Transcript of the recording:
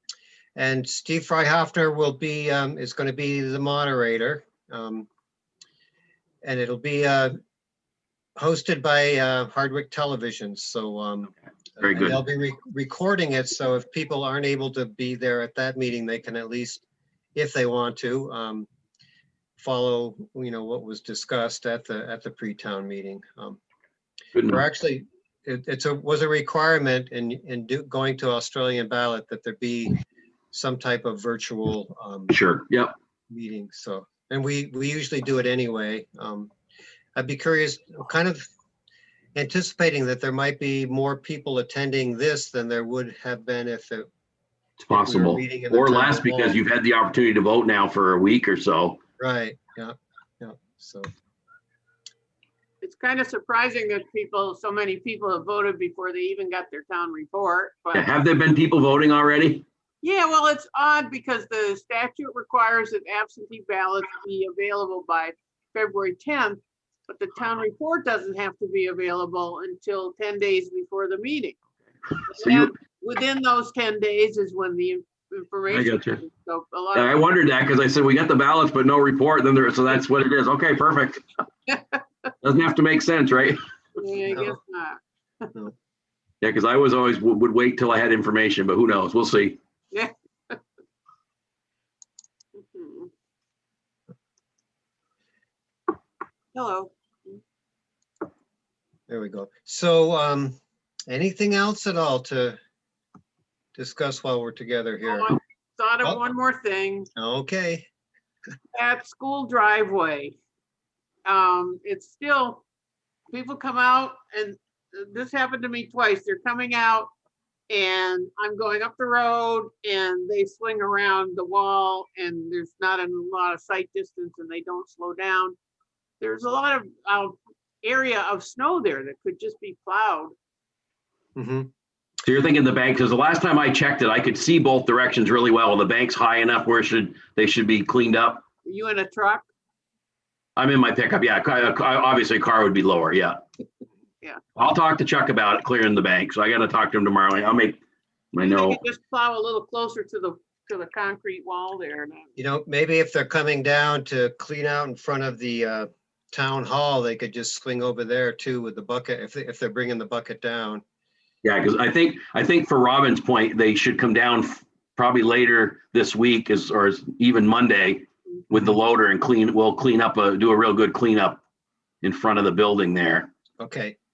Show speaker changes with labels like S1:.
S1: and Steve Freihafner will be, um, is going to be the moderator. Um, and it'll be, uh, hosted by, uh, Hardwick Television. So, um,
S2: Very
S1: and
S2: good.
S1: They'll be re- recording it. So if people aren't able to be there at that meeting, they can at least, if they want to, um, follow, you know, what was discussed at the, at the pre-town meeting. Um,
S2: Good
S1: or
S2: enough.
S1: actually, it, it's a, was a requirement in, in do, going to Australian ballot that there be some type of virtual, um,
S2: Sure. Yep.
S1: meeting, so, and we, we usually do it anyway. Um, I'd be curious, kind of anticipating that there might be more people attending this than there would have been if it,
S2: It's possible.
S1: meeting in the
S2: Or
S1: town
S2: less
S1: hall.
S2: because you've had the opportunity to vote now for a week or so.
S1: right, yeah, yeah, so,
S3: It's kind of surprising that people, so many people have voted before they even got their town report, but.
S2: Yeah, Have there been people voting already?
S3: Yeah, well, it's odd because the statute requires that absentee ballots be available by February tenth, but the town report doesn't have to be available until ten days before the meeting.
S2: So you,
S3: And Within those ten days is when the in- information.
S2: gotcha.
S3: comes. So a lot
S2: I
S3: of,
S2: wondered that because I said, we got the ballots, but no report. Then there, so that's what it is. Okay, perfect. Doesn't have to make sense, right?
S3: yeah, I guess not.
S2: Yeah, because I was always, would would wait till I had information, but who knows? We'll see.
S3: Mhm. Hello,
S1: there we go. So, um, anything else at all to discuss while we're together here?
S3: Oh, I thought of
S1: Oh.
S3: one more thing.
S1: Okay,
S3: at school driveway. Um, it's still, people come out and this happened to me twice. They're coming out and I'm going up the road and they swing around the wall and there's not a lot of sight distance and they don't slow down. There's a lot of, uh, area of snow there that could just be plowed.
S1: mhm,
S2: So you're thinking the bank, because the last time I checked it, I could see both directions really well. The bank's high enough where it should, they should be cleaned up.
S3: Are you in a truck?
S2: I'm in my pickup. Yeah, ca- uh, ca- obviously a car would be lower. Yeah.
S3: Yeah.
S2: I'll talk to Chuck about it clearing the bank. So I got to talk to him tomorrow. I'll make my
S3: You
S2: note.
S3: could Just plow a little closer to the, to the concrete wall there. and
S1: you know, maybe if they're coming down to clean out in front of the, uh, town hall, they could just swing over there too with the bucket, if, they- if they're bringing the bucket down.
S2: Yeah, because I think, I think for Robin's point, they should come down f- probably later this week is, or is even Monday with the loader and clean, we'll clean up, a do a real good cleanup in front of the building there.
S1: Okay,